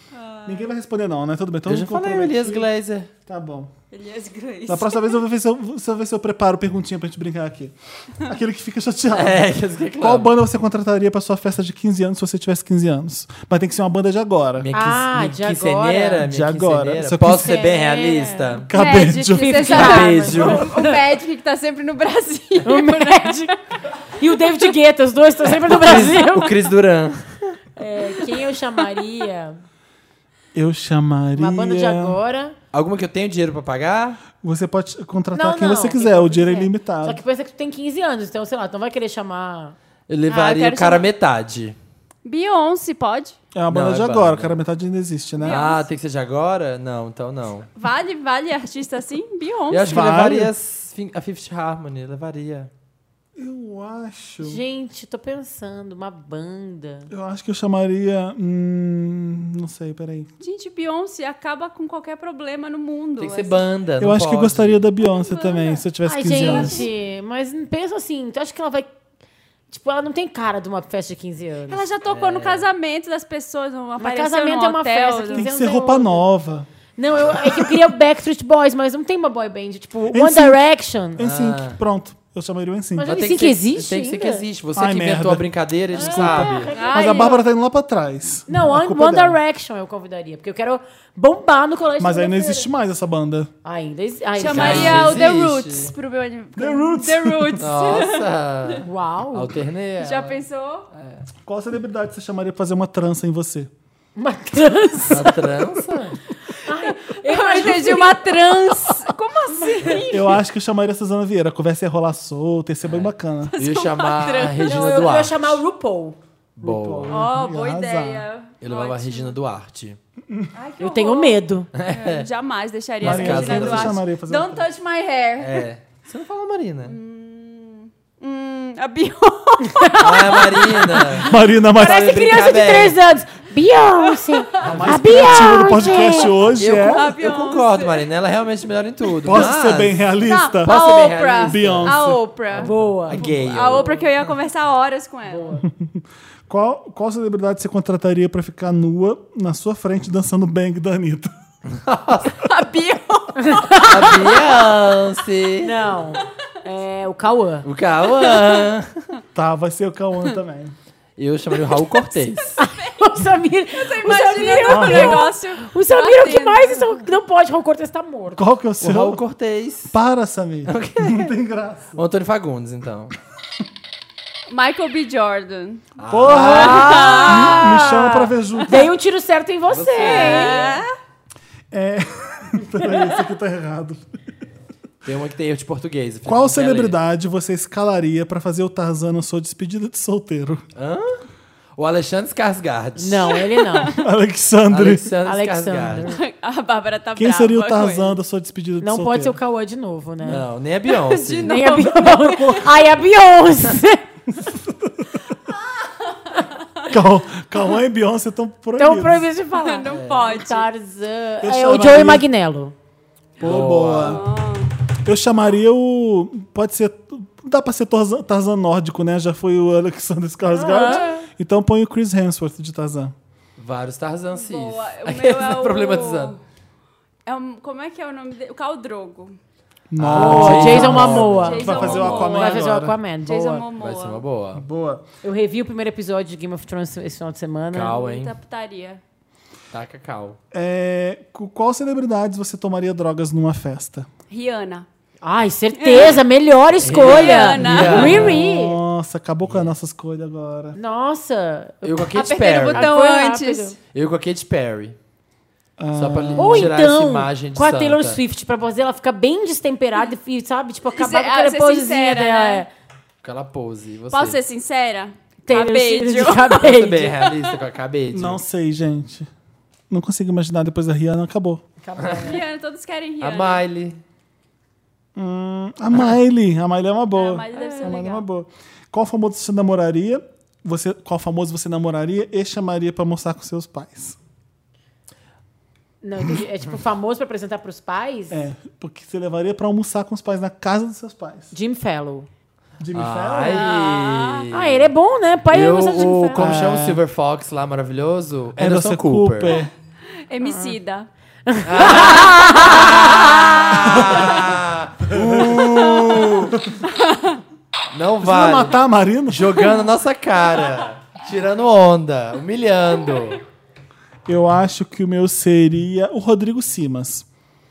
Ninguém vai responder, não, né? Tudo bem, então Eu já me falei o comprometi. Elias Glazer. Tá bom. Elias Grace. Da próxima vez eu vou ver se eu, se eu, ver se eu preparo perguntinha pra gente brincar aqui. Aquele que fica chateado. É, que eles reclamam. Qual banda você contrataria pra sua festa de 15 anos se você tivesse 15 anos? Mas tem que ser uma banda de agora. Minha Ah, ah, de de agora. É. quinceneira, minha De agora. quinceneira. Só Posso ser bem quinceneira. realista? Acabei Magic, de um ouvir. você Tá, sabe. Beijo. O o Magic que tá sempre no Brasil. O médico e o David Guetta, os dois estão sempre no Brasil. O Cris Duran. É, quem eu chamaria? Eu chamaria. Uma banda de agora. Alguma que eu tenho dinheiro pra pagar? Você pode contratar Não, quem não, você quem quiser, você o dinheiro é quiser. ilimitado. Só que pensa que tu tem 15 anos, então, sei lá, tu não vai querer chamar. Eu levaria quero o cara chamar- metade. Beyoncé, pode? É uma banda Não, é de agora, banda. cara, metade ainda existe, né? Ah, tem que ser de agora? Não, então não. Vale, vale artista assim? Beyoncé. Eu acho que Vale. levaria as fin- a Fifth Harmony, levaria. Eu acho. Gente, tô pensando, uma banda. Eu acho que eu chamaria. Hum, não sei, peraí. Gente, Beyoncé acaba com qualquer problema no mundo. Tem que ser Assim. banda. Eu não acho que eu pode. gostaria da Beyoncé também, se eu tivesse Ai, 15 gente, anos. mas pensa assim, tu acha que ela vai. Tipo, ela não tem cara de uma festa de 15 anos. Ela já tocou É. no casamento das pessoas, não apareceu casamento num é uma hotel, assim. festa, não- Tem que 15 ser anos é roupa outra. nova. Não, eu, é que eu queria o Backstreet Boys, mas não tem uma boy band. Tipo, One NSYNC. Direction. NSYNC, pronto. Eu chamaria o NSYNC. Mas, Mas eu- Mas Tem tem que ser- Tem que ser que ainda? existe. Você Ai, que merda. inventou a brincadeira, a gente sabe. Ai, a Bárbara tá indo lá pra trás. Não, A One, culpa é One dela. Direction eu convidaria, porque eu quero bombar no colégio. Mas aí não segunda-feira. existe mais essa banda. Ainda existe. Ainda Chamaria o The existe. Roots pro meu aniversário. The Roots. The Roots. Nossa! Uau! Alternei. ela. Já pensou? Qual celebridade você chamaria pra fazer uma trança em você? Uma trans. assim. Uma trança? Eu entendi uma trans. Como assim? Eu acho que eu chamaria a Suzana Vieira. A conversa ia rolar solta, ia ser bem bacana. Eu ia chamar a Regina Não, eu, eu Duarte. ia chamar o RuPaul. Boa. Ó, Ia boa arrasar. ideia. Eu levava a Ótimo. Regina Duarte. Ai, que Eu tenho horror. medo. É, Jamais deixaria a Mas caso Regina você chamaria Duarte. pra fazer uma Don't touch my hair. É. Você não fala Marina. Hum, a Beyoncé. Ah, é a Marina. Marina, mas Parece é criança de bem. 3 anos. Beyoncé! A o do Beyoncé! podcast hoje Eu, é... con- A eu Beyoncé. concordo, Marina. Ela é realmente melhor em tudo. Posso mas- ser bem realista? Não, Posso a ser bem Oprah. realista? Beyoncé. A Oprah. Boa! A gay. A Oprah que eu ia conversar horas com ela. Qual, qual celebridade você contrataria pra ficar nua na sua frente dançando bang da Anitta? A Beyoncé. A Beyoncé. Não. É o Cauã. O Cauã. Tá, vai ser o Cauã também. Eu chamaria o Raul Cortez. O Samir. O Samir, é Imagina o o pior. negócio. o Samir é o que batendo. mais isso- não pode. Raul Cortez tá morto. Qual que é o O seu? Raul Cortez. Para, Samir. Não tem graça. O Antônio Fagundes, então. Michael B. Jordan. Porra! Me, me chama pra ver junto. Dei Ah! um tiro certo em você. hein? É... Peraí, isso aqui tá errado. Tem uma que tem erro de português. Fica Qual com tela aí. celebridade você escalaria pra fazer o Tarzan na sua despedida de solteiro? Hã? O Alexandre Skarsgård. Não, ele não. Alexandre. Alexandre Skarsgård. Alexandre. A Bárbara tá Quem brava seria o com Tarzan da sua despedida de é Não solteiro? pode ser o Cauã de novo, né? Não, nem a Beyoncé. De Nem a Beyoncé. Ai, a Beyoncé. Cal- Cauã e Beyoncé estão proibidos. Então proibido de falar. isso. Não pode. Tarzan. Eu É o chamaria- Joey Magnello. Pô, boa. Eu chamaria o... Pode ser... Dá pra ser Tarzan, Ah. Tarzan nórdico, né? Já foi o Alexander Skarsgård. Então põe o Chris Hemsworth de Tarzan. Vários Tarzan cis. Boa. Tipo, O Aqui, meu é o- Problematizando. É um- como é que é o nome dele? O Caldrogo. Nossa. Ah, Jason, Jason Momoa. Momoa. Jason Vai fazer o Momoa. Aquaman Vai fazer o agora. Aquaman. Jason boa. Momoa. Vai ser uma boa. Boa. Eu revi o primeiro episódio de Game of Thrones esse final de semana. Cal, hein? Muita putaria. Taca cal. É, com qual celebridades você tomaria drogas numa festa? Rihanna. Ai, certeza, melhor escolha. Rihanna. Riri. Nossa, acabou com a nossa escolha agora. Nossa. Eu com a Katy Apertei Perry. Ah, no botão Foi antes. rápido. Eu com a Katy Perry. Só pra li- Ou tirar essa então, imagem de com a santa. Taylor Swift, pra fazer ela ficar bem destemperada e, sabe, tipo, acabar Ser- com aquela ser posezinha ah, é sincera, dela. né? é. Aquela pose. E Você. Posso ser sincera? Ah, um Taylor Swift Beijo. de Você bem cabelo. realista com a cabeça. Não sei, gente. Não consigo imaginar depois da Rihanna, acabou. Rihanna, todos querem A Rihanna. Ah, Miley. Hum, a Miley. A Miley é uma boa. É, a Miley deve ser a Miley é legal. uma boa. Qual famoso você namoraria? Você, qual famoso você namoraria e chamaria pra almoçar com seus pais? Não, entendi. é tipo famoso pra apresentar pros pais? É, porque você levaria pra almoçar com os pais na casa dos seus pais. Jim Fellow. Jimmy Ai. Fallon? Ah, ele é bom, né? Pai Eu, eu gosto de Jim o, Fellow. como chama o Silver Fox lá, maravilhoso? é Anderson Cooper. Emicida. Ah! Uh! Não Você vai vale. matar a Marina? Jogando a nossa cara. Tirando onda. Humilhando. Eu acho que o meu seria o Rodrigo Simas.